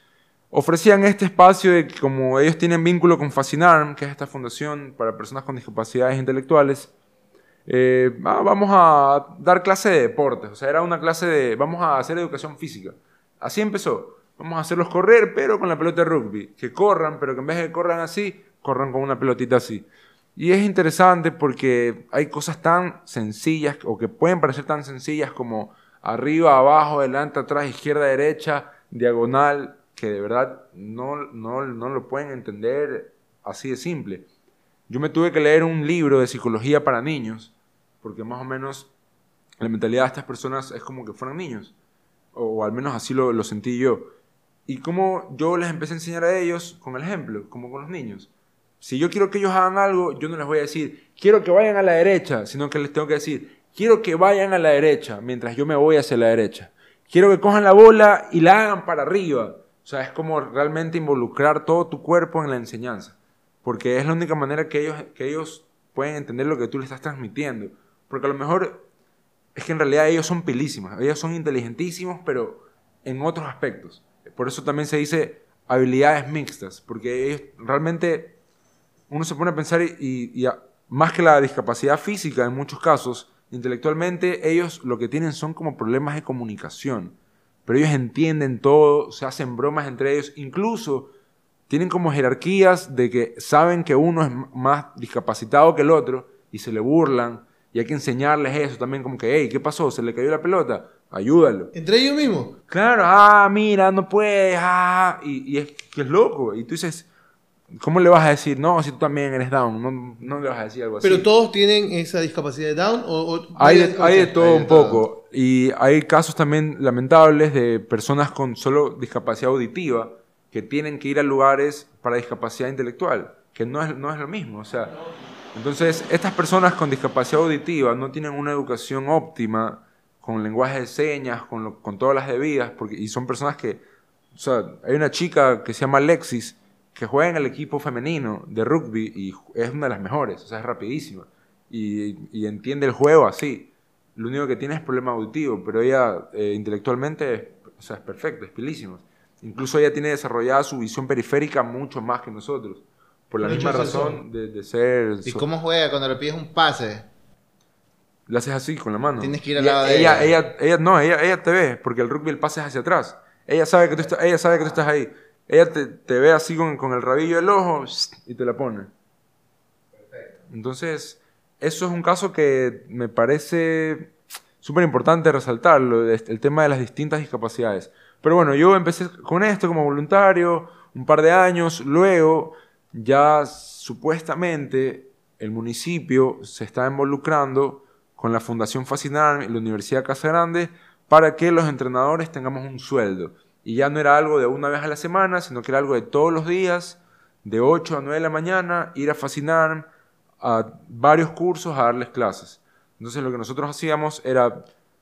ofrecían este espacio de que como ellos tienen vínculo con Fascinarm, que es esta fundación para personas con discapacidades intelectuales, eh, ah, vamos a dar clase de deportes. O sea, era una clase de, vamos a hacer educación física. Así empezó. Vamos a hacerlos correr, pero con la pelota de rugby. Que corran, pero que en vez de que corran así, corran con una pelotita así. Y es interesante porque hay cosas tan sencillas o que pueden parecer tan sencillas como arriba, abajo, adelante, atrás, izquierda, derecha, diagonal, que de verdad no, no, no lo pueden entender así de simple. Yo me tuve que leer un libro de psicología para niños, porque más o menos la mentalidad de estas personas es como que fueran niños, o, al menos así lo, lo sentí yo. Y como yo les empecé a enseñar a ellos con el ejemplo, como con los niños. Si yo quiero que ellos hagan algo, yo no les voy a decir, quiero que vayan a la derecha, sino que les tengo que decir, quiero que vayan a la derecha, mientras yo me voy hacia la derecha. Quiero que cojan la bola y la hagan para arriba. O sea, es como realmente involucrar todo tu cuerpo en la enseñanza. Porque es la única manera que ellos, que ellos pueden entender lo que tú les estás transmitiendo. Porque a lo mejor es que en realidad ellos son pilísimos, ellos son inteligentísimos, pero en otros aspectos. Por eso también se dice habilidades mixtas, porque ellos realmente uno se pone a pensar y, y- y a- más que la discapacidad física en muchos casos, intelectualmente ellos lo que tienen son como problemas de comunicación, pero ellos entienden todo, se hacen bromas entre ellos, incluso tienen como jerarquías de que saben que uno es más discapacitado que el otro y se le burlan y hay que enseñarles eso también como que, hey, ¿qué pasó? ¿Se le cayó la pelota? Ayúdalo. Entre ellos mismos. Claro, ah, mira, no puedes, ah, y, y es que es loco. Y tú dices, ¿cómo le vas a decir? No, si tú también eres down, no, no le vas a decir algo así. Pero todos tienen esa discapacidad de Down o, o- hay, de, hay de todo Hay de un todo. poco. Y hay casos también lamentables de personas con solo discapacidad auditiva que tienen que ir a lugares para discapacidad intelectual, que no es, no es lo mismo. O sea, entonces, estas personas con discapacidad auditiva no tienen una educación óptima con lenguaje de señas, con, lo- con todas las debidas, porque, y son personas que, o sea, hay una chica que se llama Alexis, que juega en el equipo femenino de rugby y es una de las mejores, o sea, es rapidísima y, y entiende el juego así. Lo único que tiene es problema auditivo, pero ella eh, intelectualmente o sea, es perfecta, es pilísima. Incluso ella tiene desarrollada su visión periférica mucho más que nosotros, por la misma razón de, de ser... ¿Y so- cómo juega cuando le pides un pase? Le haces así con la mano. Tienes que ir al lado de ella. ella. Ella, ella- no, ella, ella te ve, porque el rugby el pase es hacia atrás. Ella sabe que tú, estás, ella sabe que tú estás ahí. Ella te, te ve así con, con el rabillo del ojo y te la pone. Entonces, eso es un caso que me parece súper importante resaltarlo, el tema de las distintas discapacidades. Pero bueno, yo empecé con esto como voluntario, un par de años, luego ya supuestamente el municipio se está involucrando con la Fundación Fascinar y la Universidad Casa Grande para que los entrenadores tengamos un sueldo. Y ya no era algo de una vez a la semana, sino que era algo de todos los días, de 8 a 9 de la mañana, ir a Fascinar a varios cursos a darles clases. Entonces lo que nosotros hacíamos era